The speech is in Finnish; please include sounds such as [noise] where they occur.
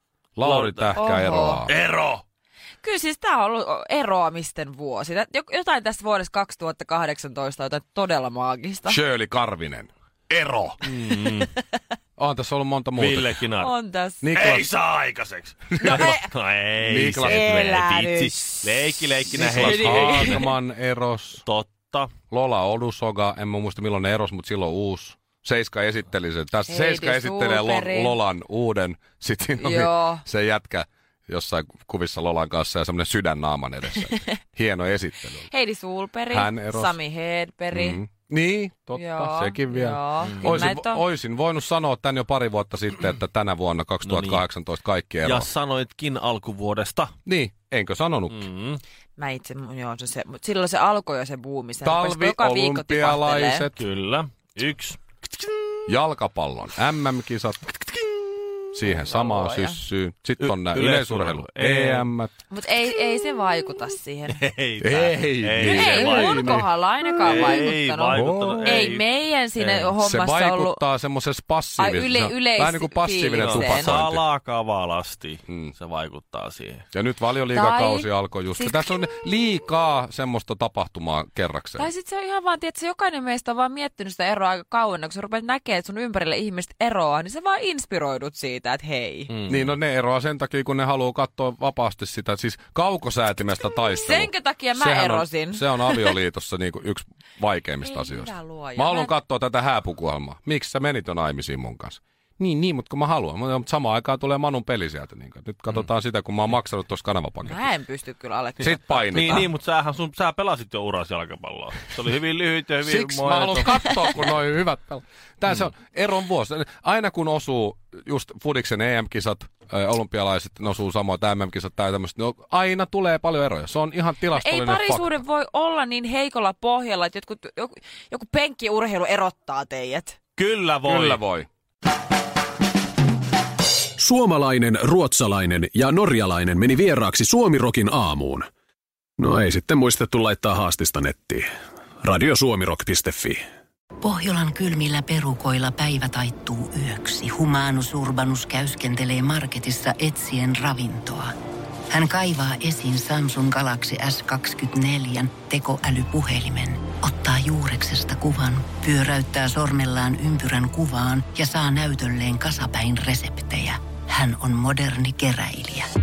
Lauri Lauri Tähkä. Tähkä Oho. eroaa. Ero! Kyllä siis tää on ollut eroamisten vuosi. Tää- jo- Jotain tästä vuodesta 2018 on jotain todella maagista. Shirley Karvinen. Ero. On Mm. tässä ollut monta muuta. Ville Kinar. On tässä. Niklas, Ei saa aikaiseksi. [laughs] No, ei, [laughs] No ei Niklas- se Elä mene. nyt. Vitsi. Leikki, leikkinä Niklas hei. Haagman eros. Totta. Lola Odusoga, en mä muista milloin ne eros, mutta silloin uusi. Seiska esitteli sen. Tässä Heidi Seiska esittelee Suuteri. Lo- Lolan uuden. Sitten siinä oli Joo. se jätkä jossain kuvissa Lolan kanssa ja semmoinen sydän naaman edessä. Hieno esittely. Heidi Sulperi, Hän erosi. Sami Hedberg. Mm. Niin, totta, Joo, sekin vielä. Mm. Niin joo. Kyllä Oisin, näitä on. oisin voinut sanoa tän jo pari vuotta sitten, että tänä vuonna 2018 kaikki eroaa. Ja sanoitkin alkuvuodesta. Niin, enkö sanonut? Mm. Mm. Mä itse, joo, se, se, mut silloin se alkoi jo se buumi. Se rupesi Talvi, joka viikko tipahtelee. olympialaiset, Kyllä. Yksi. jalkapallon MM-kisat, siihen samaan Luoja. syssyyn. Sitten Y- on nämä yleisurheilu, yleisurheilu, E EM. Mut ei, ei se vaikuta siihen. Ei, Ei, tää- niin. Ei, se ei vaikuta. mun kohdalla ainakaan Ei vaikuttanut. vaikuttanut. Ei, meidän siinä Ei. Se Se hommassa ollut. vaikuttaa semmoisessa Ai, passiivisessa, yle- yleis- vähän niin kuin passiivinen fiilikseen. tupakointi. Salakavalasti Mm. se vaikuttaa siihen. Ja nyt valioliikakausi Tai- alkoi just. siis- Siis... Tässä on liikaa semmoista tapahtumaa kerrakseen. Tai sit se on ihan vaan, että jokainen meistä on vaan miettinyt sitä eroa aika kauan, kun sä rupeat näkemään, että sun ympärille ihmiset eroaa, niin sä vaan inspiroidut siitä, että hei. Mm-hmm. Mm. Niin, no ne eroaa sen takia, kun ne haluaa katsoa vapaasti sitä, siis kaukosäätimestä taistelua. Senkö takia mä Sehän erosin? On, se on avioliitossa niinku yksi vaikeimmista Ei asioista. hyvä luoja. Mä haluan Mä- katsoa tätä hääpukuelmaa. Miksi sä menit jo naimisiin mun kanssa? Niin, niin, mutta kun mä haluan. Mutta samaan aikaan tulee Manun peli sieltä. Niin nyt katsotaan Mm. sitä, kun mä oon maksanut tuossa kanavapaketissa. Mä en pysty kyllä allekirjoittamaan. Sitten painitaan. Niin, niin, mutta sähän sun, sä pelasit jo uras jalkapalloa. Se oli hyvin lyhyt ja hyvin Siksi mä monet- haluan Mm. katsoa, kun noin hyvät pelaat. Tää se on eron vuosi. Aina kun osuu just Fudiksen EM-kisat, ö, olympialaisit, ne osuu samoin, tai MM-kisat tai tämmöiset, no, aina tulee paljon eroja. Se on ihan Ei tilastollinen fakta. parisuuden voi olla niin heikolla pohjalla, että jotkut, joku, joku penkkiurheilu erottaa teidät. Kyllä voi. Kyllä voi. Suomalainen, ruotsalainen ja norjalainen meni vieraaksi Suomirokin aamuun. No ei sitten muistettu laittaa haastista nettiin. Radiosuomirok.fi Pohjolan kylmillä perukoilla päivä taittuu yöksi. Humanus Urbanus käyskentelee marketissa etsien ravintoa. Hän kaivaa esiin Samsung Galaxy S24 tekoälypuhelimen, ottaa juureksesta kuvan, pyöräyttää sormellaan ympyrän kuvaan ja saa näytölleen kasapäin reseptejä. Hän on moderni keräilijä.